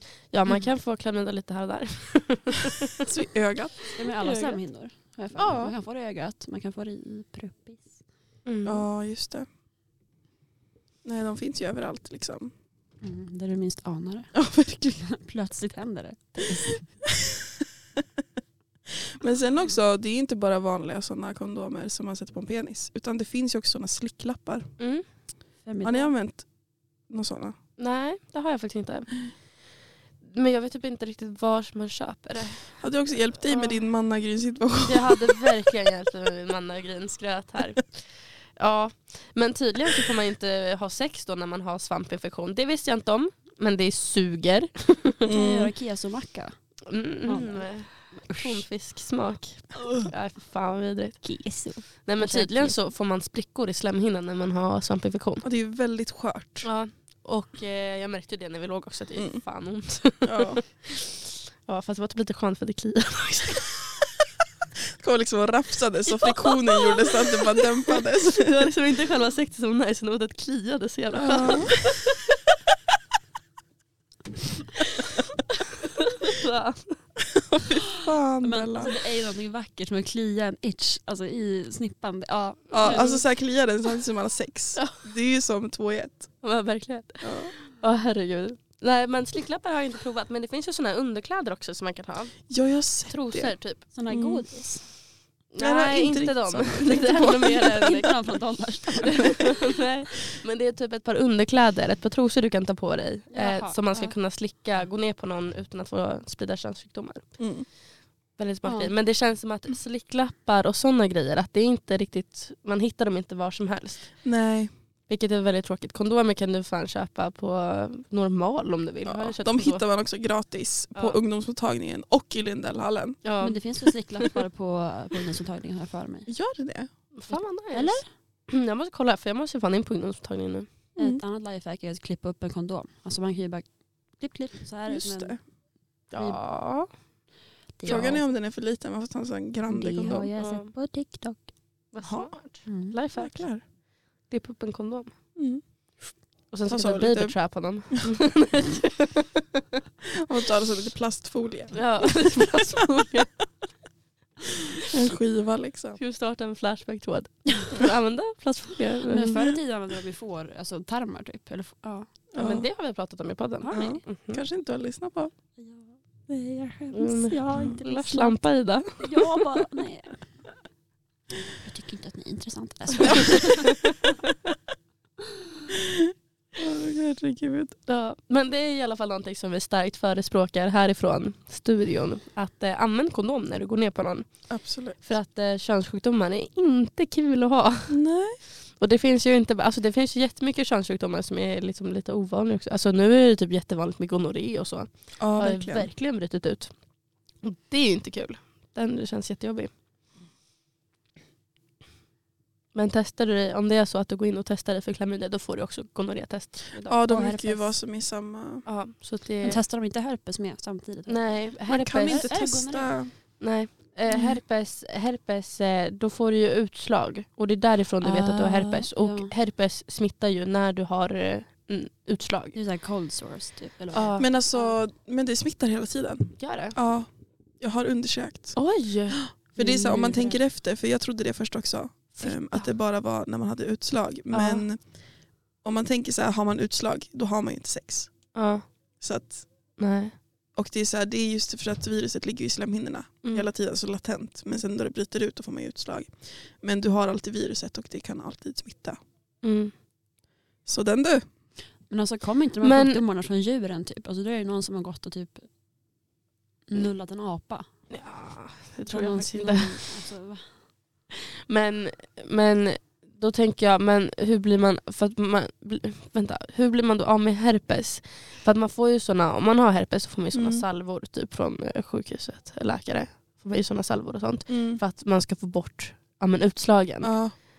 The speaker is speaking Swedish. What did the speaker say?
Ja man kan få klamydia lite här och där. Alltså i ögat. Ja, men alla Ögat. slemhinnor. har jag för mig. Ja. Man kan få det i ögat, man kan få det i pruppis. Mm. Ja, just det. Nej, de finns ju överallt liksom. Mm, där du minst anar det. Ja, verkligen. Plötsligt händer det. Men sen också, det är inte bara vanliga sådana kondomer som man sätter på en penis. Utan det finns ju också sådana slicklappar. Mm. Fem Har ni använt några sådana? Nej det har jag faktiskt inte. Men jag vet typ inte riktigt var man köper det. Hade jag också hjälpt dig med din mannagrynsituation? Jag hade verkligen hjälpt mig med min mannagrynsgröt här. Ja, men tydligen så får man inte ha sex då när man har svampinfektion. Det visste jag inte om, men det suger. Kan jag göra kesomacka? Mm. Tonfisksmak. Ja, fy fan vad vidrigt. Keso. Nej men Kanske tydligen äckligt. så får man sprickor i slemhinnan när man har svampinfektion. Och det är ju väldigt skört. Ja. Och eh, jag märkte ju det när vi låg också, att det är Mm. fan ont. Ja. Ja fast det var typ lite skönt för det kliade också. Det kom liksom och rafsade så friktionen gjorde så att det bara dämpades. Det var liksom inte själva sexet som var nice, utan att det kliade så jävla skönt. Ja. Ja. Fan Men Bella. alltså, det är ju någonting vackert med att klia en itch alltså, i snippan. Ja, Ja, alltså så här kliar den samtidigt som man har sex. Ja. Det är ju som två i ett. Men verkligen. Ja. Ja herregud. Nej men slicklappar har jag inte provat men det finns ju såna här underkläder också som man kan ha. Ja, jag har sett Trosor det. typ. sådana här Mm. godis. Nej, inte, riktigt de. samma. Det är ännu mer än Inte någon från Dollarstore. Nej, men det är typ ett par underkläder, ett par trosor du kan ta på dig. Eh, Jaha, som man ska ja. kunna slicka, gå ner på någon utan att få sprida könssjukdomar. Mm. Väldigt smart Ja. grej. Men det känns som att slicklappar och sådana grejer, att det är inte riktigt, man hittar dem inte var som helst. Nej, Vilket är väldigt tråkigt. Kondomer kan du fan köpa på normal om du vill. Har ja, du köpt de kondom? hittar man också gratis på Ja. ungdomsmottagningen och i Lindellhallen. Ja. Men det finns ju slicklappar på, på ungdomsmottagningen har jag för mig. Gör det det? Fan vad nice. Eller? Jag måste kolla för jag måste ju fan in på ungdomsmottagningen nu. Mm. Ett annat lifehack är att klippa upp en kondom. Alltså man kan ju bara klipp, klipp så här. Just men det. Ja. det- Frågan är om den är för liten, man får ta en sån grande Det har kondom. jag Ja. sett på TikTok. Vad Jaha. smart. Mm. Lifehack. Jäklar. Det är på en kondom. Mm. Och sen Ta ska så du lite- baby trap honom. Man får ta det som lite plastfolie. ja, plastfolie. En skiva liksom. Ska vi starta en flashback-tråd? Får du Använda plastfolie? Men Mm. förr i tiden använde de får, alltså tarmar typ. Eller, f- ja. Ja, men det har vi pratat om i podden. Har ni? Mhm. kanske inte har lyssnat på. Nej jag skäms, Mm. jag har inte Lilla lyssnat. slampa Ida. Jag bara, nej. Jag tycker inte att ni är intressanta. Jag skojar. Åh, herregud. Ja, men det är i alla fall någonting som vi starkt förespråkar härifrån studion. Att eh, använd kondom när du går ner på någon. Absolut. För att eh, könssjukdomar är inte kul att ha. Nej. Och det finns ju inte, alltså det finns ju jättemycket könssjukdomar som är liksom lite ovanliga också. Alltså nu är det typ jättevanligt med gonorré och så. Ja, har ju verkligen. verkligen brutit ut. Och Det är ju inte kul. Den känns jättejobbig. Men testar du dig, om det är så att du går in och testar dig för klamydia då får du också gonorrétest. idag. Ja, Och de brukar ju herpes. vara som i samma... Ja, så att det... Men testar de inte herpes med samtidigt? Nej, Man herpes. kan inte Herpes. testa... Nej. Eh, Mm. herpes, herpes eh, då får du ju utslag och det är därifrån du vet att du har Ah, herpes. Och ja. herpes smittar ju när du har eh, mm, utslag. Det är såhär cold source typ. Eller vad? Ja, Men alltså, men det smittar hela tiden. gör det? Ja, jag har undersökt. Oj! För det är så här, om man Mm. tänker efter, för jag trodde det först också. ehm, Att det bara var när man hade utslag. Men om man tänker så här, har man utslag, då har man ju inte sex. Ja, Så att, nej. och det är, så här, det är just för att viruset ligger i slemhinnorna Mm. hela tiden, så latent. Men sen när det bryter ut, då får man ju utslag. Men du har alltid viruset och det kan alltid smitta. Mm. Så den du. Men alltså kommer inte de här Men- sjukdomarna från djuren typ? Alltså då är det någon som har gått och typ nullat en apa. Ja, det Från tror jag någon- alltså, faktiskt någon- inte. Alltså, va? Men, men då tänker jag, men hur blir man, för att man bli- vänta, hur blir man då av med herpes? För att man får ju såna, om man har herpes så får man ju såna Mm. salvor typ från eh, sjukhuset, läkare. Får man ju såna salvor och sånt. Mm. För att man ska få bort ja, men utslagen. Ja.